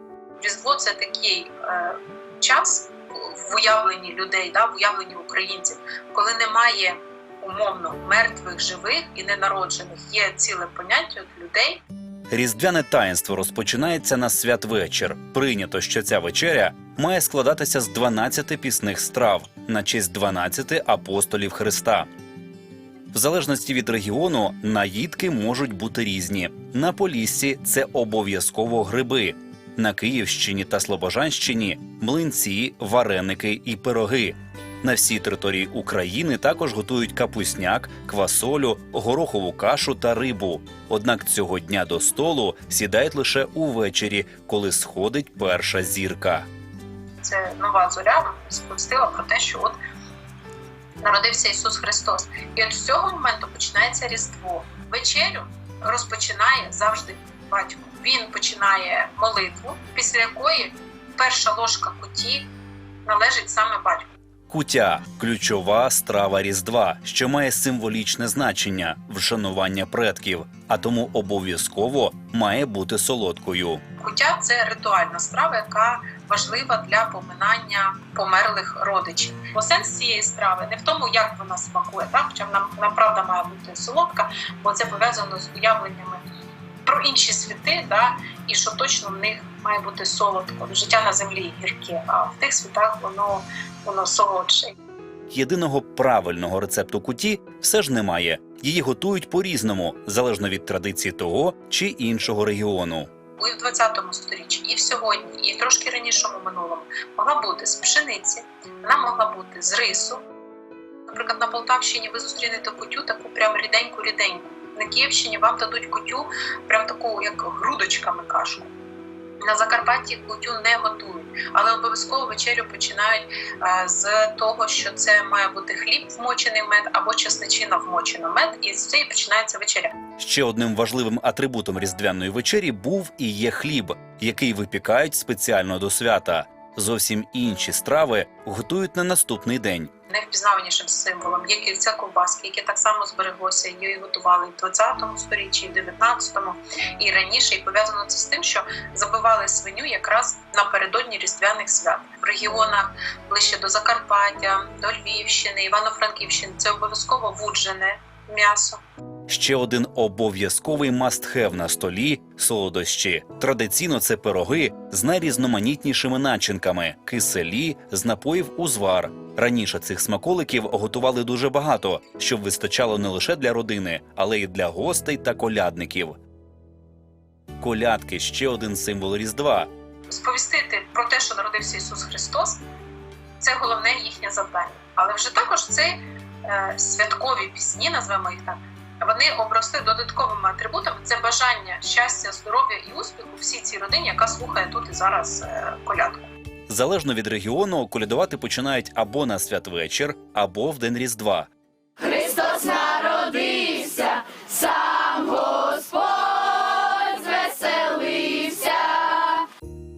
Різдво це такий е, час в уявленні людей, да, в уявленні українців, коли немає умовно мертвих, живих і ненароджених. Є ціле поняття людей. Різдвяне таїнство розпочинається на святвечір. Прийнято, що ця вечеря має складатися з 12 пісних страв на честь 12 апостолів Христа. В залежності від регіону наїдки можуть бути різні. На Поліссі це обов'язково гриби. На Київщині та Слобожанщині млинці, вареники і пироги. На всій території України також готують капусняк, квасолю, горохову кашу та рибу. Однак цього дня до столу сідають лише увечері, коли сходить перша зірка. Це нова зоря сповістила про те, що от народився Ісус Христос. І от з цього моменту починається Різдво. Вечерю розпочинає завжди батько. Він починає молитву, після якої перша ложка куті належить саме батьку. Кутя ключова страва Різдва, що має символічне значення вшанування предків, а тому обов'язково має бути солодкою. Куття це ритуальна страва, яка важлива для поминання померлих родичів. Бо сенс цієї страви не в тому, як вона смакує, так хоча вона, вона правда має бути солодка, бо це пов'язано з уявленнями про інші світи, да, і що точно в них має бути солодко. Життя на землі гірке, а в тих світах воно воно солодше. Єдиного правильного рецепту куті все ж немає. Її готують по-різному, залежно від традиції того чи іншого регіону. І в 20 сторіччі, і в сьогодні, і в трошки ранішому минулому могла бути з пшениці, вона могла бути з рису. Наприклад, на Полтавщині ви зустрінете кутю таку прям ріденьку ріденьку. На Київщині вам дадуть кутю, прям таку, як грудочками кашку. На Закарпатті кутю не готують, але обов'язково вечерю починають е, з того, що це має бути хліб вмочений мед або чесничина вмочена мед, і з цієї починається вечеря. Ще одним важливим атрибутом різдвяної вечері був і є хліб, який випікають спеціально до свята. Зовсім інші страви готують на наступний день. Найвпізнаванішим символом є кільця ковбаски, яке так само збереглося, її готували і в 20 сторіччі, і в 19-му, і раніше. І пов'язано це з тим, що забивали свиню якраз напередодні різдвяних свят в регіонах ближче до Закарпаття, до Львівщини, Івано-Франківщини. Це обов'язково вуджене м'ясо. Ще один обов'язковий мастхев на столі солодощі. Традиційно це пироги з найрізноманітнішими начинками, киселі з напоїв узвар. Раніше цих смаколиків готували дуже багато, щоб вистачало не лише для родини, але й для гостей та колядників. Колядки ще один символ Різдва. Сповістити про те, що народився Ісус Христос, це головне їхнє завдання. Але вже також це е, святкові пісні, назвемо їх так. Вони обросли додатковими атрибутами. Це бажання щастя, здоров'я і успіху всій цій родині, яка слухає тут і зараз е, колядку. Залежно від регіону, колядувати починають або на святвечір, або в день Різдва. Христос народився, сам Господь звеселився.